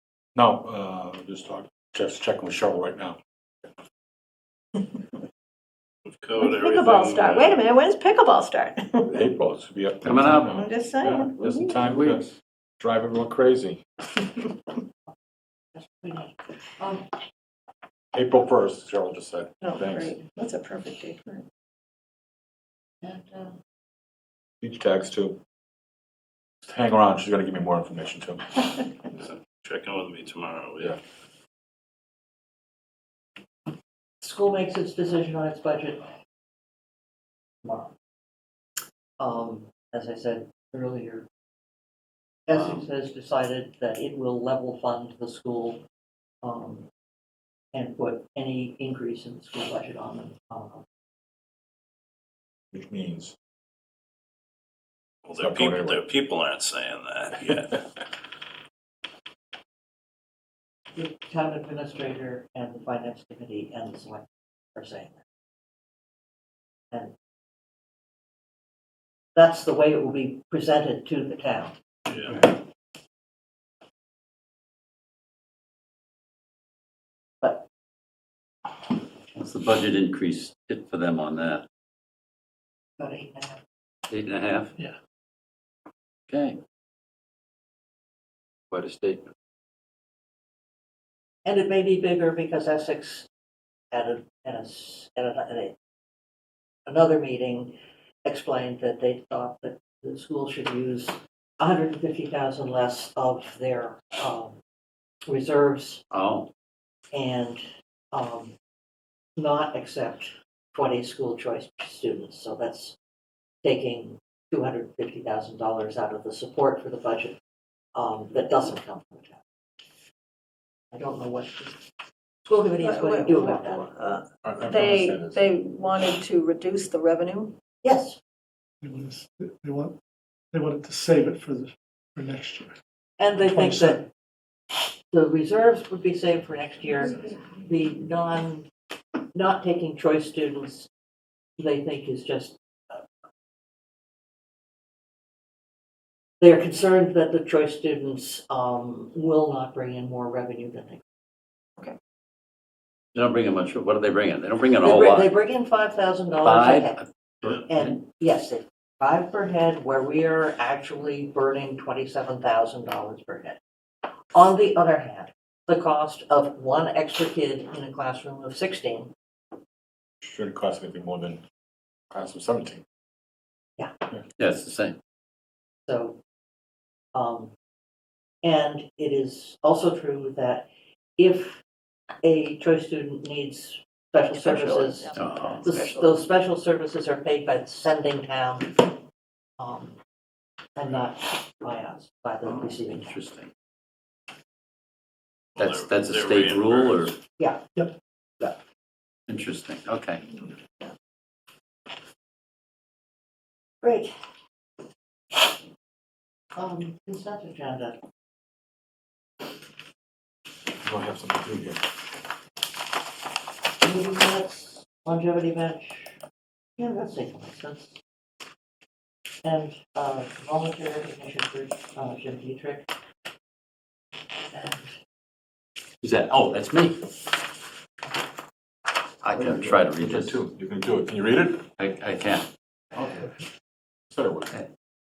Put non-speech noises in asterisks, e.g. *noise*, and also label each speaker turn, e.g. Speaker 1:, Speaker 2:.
Speaker 1: No, uh, just talk, just checking with Cheryl right now.
Speaker 2: We've
Speaker 1: Oh,
Speaker 2: covered
Speaker 3: When's
Speaker 2: everything.
Speaker 3: pickleball start? Wait a minute, when does pickleball start?
Speaker 1: April, it's gonna be up.
Speaker 4: Coming up.
Speaker 3: I'm just
Speaker 1: Yeah,
Speaker 3: saying.
Speaker 1: Isn't time to drive everyone crazy.
Speaker 3: Oh,
Speaker 1: April first, Cheryl just said.
Speaker 3: no,
Speaker 1: Thanks.
Speaker 3: great. That's a perfect day for it. And, uh,
Speaker 1: Beach tags too. Just hang around, she's gonna give me more information too.
Speaker 2: Check in with me tomorrow,
Speaker 1: Yeah.
Speaker 2: yeah.
Speaker 5: School makes its decision on its budget tomorrow. Um, as I said earlier,
Speaker 3: Um,
Speaker 5: Essex has decided that it will level fund the school, um, and put any increase in the school budget on them. Um,
Speaker 1: Which
Speaker 4: *laughs*
Speaker 1: means,
Speaker 2: Well,
Speaker 1: not
Speaker 2: their
Speaker 1: going
Speaker 2: people,
Speaker 1: anywhere.
Speaker 2: their people aren't saying
Speaker 1: *laughs*
Speaker 2: that yet.
Speaker 5: The town administrator and the finance committee and the select are saying that. And that's the way it will be presented to the town.
Speaker 2: Yeah.
Speaker 4: What's the budget increase hit for them on that?
Speaker 5: About eight and a half
Speaker 4: Eight and a half?
Speaker 2: Yeah.
Speaker 4: Okay. Quite a statement.
Speaker 5: And it may be bigger because Essex at a, at a, s- at a- at a- another meeting explained that they thought that the school should use hundred and fifty thousand less of their, um, reserves
Speaker 4: Oh,
Speaker 5: and, um, not accept twenty school choice students. So that's taking two hundred and fifty thousand dollars out of the support for the budget, um, that doesn't come from the town. I don't know what the school committee is going to do about that.
Speaker 3: Uh,
Speaker 1: I- I'm gonna say
Speaker 3: They,
Speaker 1: this.
Speaker 3: they wanted to reduce the revenue.
Speaker 5: Yes,
Speaker 6: They want, us- they want, they wanted to save it for the, for next year.
Speaker 5: and they think that
Speaker 6: 27.
Speaker 5: the reserves would be saved for next year. The non, not taking choice students, they think is just, uh, they're concerned that the choice students um, will not bring in more revenue than they.
Speaker 4: they don't bring in much, what are they bringing? They don't bring in a
Speaker 5: They
Speaker 4: whole
Speaker 5: bring- They
Speaker 4: lot.
Speaker 5: bring in five thousand dollars a head.
Speaker 4: Five?
Speaker 5: And yes, they- five per head, where we are actually burning twenty-seven thousand dollars per head. On the other hand, the cost of one extra kid in a classroom of sixteen,
Speaker 1: Shouldn't cost anything more than class of seventeen.
Speaker 4: Yeah, it's the same.
Speaker 5: so. Um, and it is also true that if a choice student needs special Uh-huh. services,
Speaker 4: Oh,
Speaker 5: the- those special services are paid by the sending town. um, And not by us, by the receiving town.
Speaker 4: interesting.
Speaker 2: Well,
Speaker 4: That's,
Speaker 2: they're-
Speaker 4: that's a
Speaker 2: they're
Speaker 4: state rule or?
Speaker 2: reimbursed.
Speaker 5: Yeah.
Speaker 6: Yep.
Speaker 4: Yeah. Interesting, okay.
Speaker 5: Great. Um, consent agenda.
Speaker 1: You don't have something to do here.
Speaker 5: Meeting minutes, longevity bench. Yeah, that's taking sense. And, uh, volunteer recognition for, uh, Jim Dietrich. And
Speaker 4: Is that, oh, that's me. I can try to read
Speaker 1: You can
Speaker 4: this.
Speaker 1: do it. You can do it. Can you read it?
Speaker 4: I, I can.
Speaker 1: Okay. Said it would.